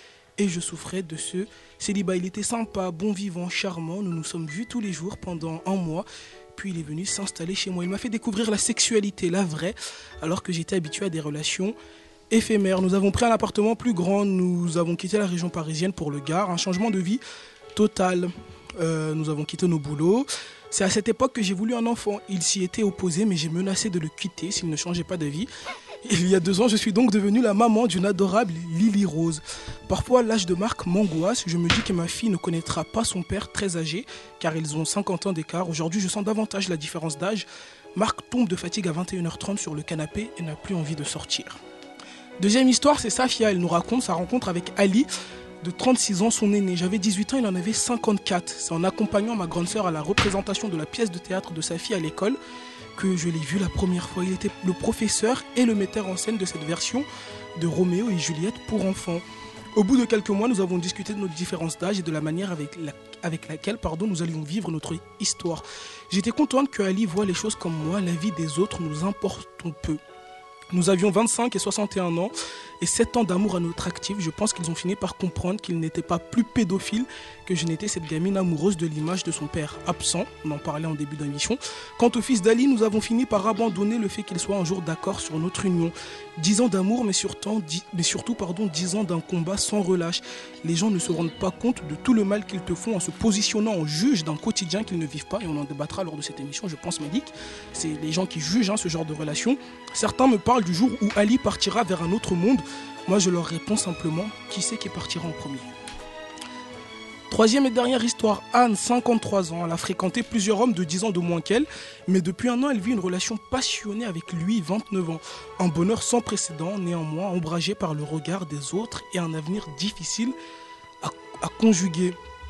et je souffrais de ce célibat. Il était sympa, bon vivant, charmant. Nous nous sommes vus tous les jours pendant un mois. Puis il est venu s'installer chez moi. Il m'a fait découvrir la sexualité, la vraie, alors que j'étais habitué à des relations éphémère. Nous avons pris un appartement plus grand, nous avons quitté la région parisienne pour le Gard, un changement de vie total. Euh, nous avons quitté nos boulots. C'est à cette époque que j'ai voulu un enfant. Il s'y était opposé, mais j'ai menacé de le quitter s'il ne changeait pas de vie. Il y a deux ans, je suis donc devenue la maman d'une adorable Lily Rose. Parfois, l'âge de Marc m'angoisse. Je me dis que ma fille ne connaîtra pas son père très âgé, car ils ont 50 ans d'écart. Aujourd'hui, je sens davantage la différence d'âge. Marc tombe de fatigue à 21h30 sur le canapé et n'a plus envie de sortir. Deuxième histoire, c'est Safia. Elle nous raconte sa rencontre avec Ali, de 36 ans, son aîné. J'avais 18 ans, il en avait 54. C'est en accompagnant ma grande sœur à la représentation de la pièce de théâtre de sa fille à l'école que je l'ai vu la première fois. Il était le professeur et le metteur en scène de cette version de Roméo et Juliette pour enfants. Au bout de quelques mois, nous avons discuté de notre différence d'âge et de la manière avec, la- avec laquelle pardon, nous allions vivre notre histoire. J'étais contente que Ali voit les choses comme moi, la vie des autres nous importe peu. Nous avions 25 et 61 ans et 7 ans d'amour à notre actif. Je pense qu'ils ont fini par comprendre qu'ils n'étaient pas plus pédophiles que je n'étais cette gamine amoureuse de l'image de son père absent. On en parlait en début d'émission. Quant au fils d'Ali, nous avons fini par abandonner le fait qu'il soit un jour d'accord sur notre union. 10 ans d'amour, mais surtout, 10 mais surtout pardon, 10 ans d'un combat sans relâche. Les gens ne se rendent pas compte de tout le mal qu'ils te font en se positionnant en juge d'un quotidien qu'ils ne vivent pas. Et on en débattra lors de cette émission, je pense, Médic. C'est les gens qui jugent hein, ce genre de relation. Certains me parlent du jour où Ali partira vers un autre monde. Moi, je leur réponds simplement qui c'est qui partira en premier Troisième et dernière histoire, Anne, 53 ans. Elle a fréquenté plusieurs hommes de 10 ans de moins qu'elle, mais depuis un an, elle vit une relation passionnée avec lui, 29 ans. Un bonheur sans précédent, néanmoins, ombragé par le regard des autres et un avenir difficile à, à conjuguer.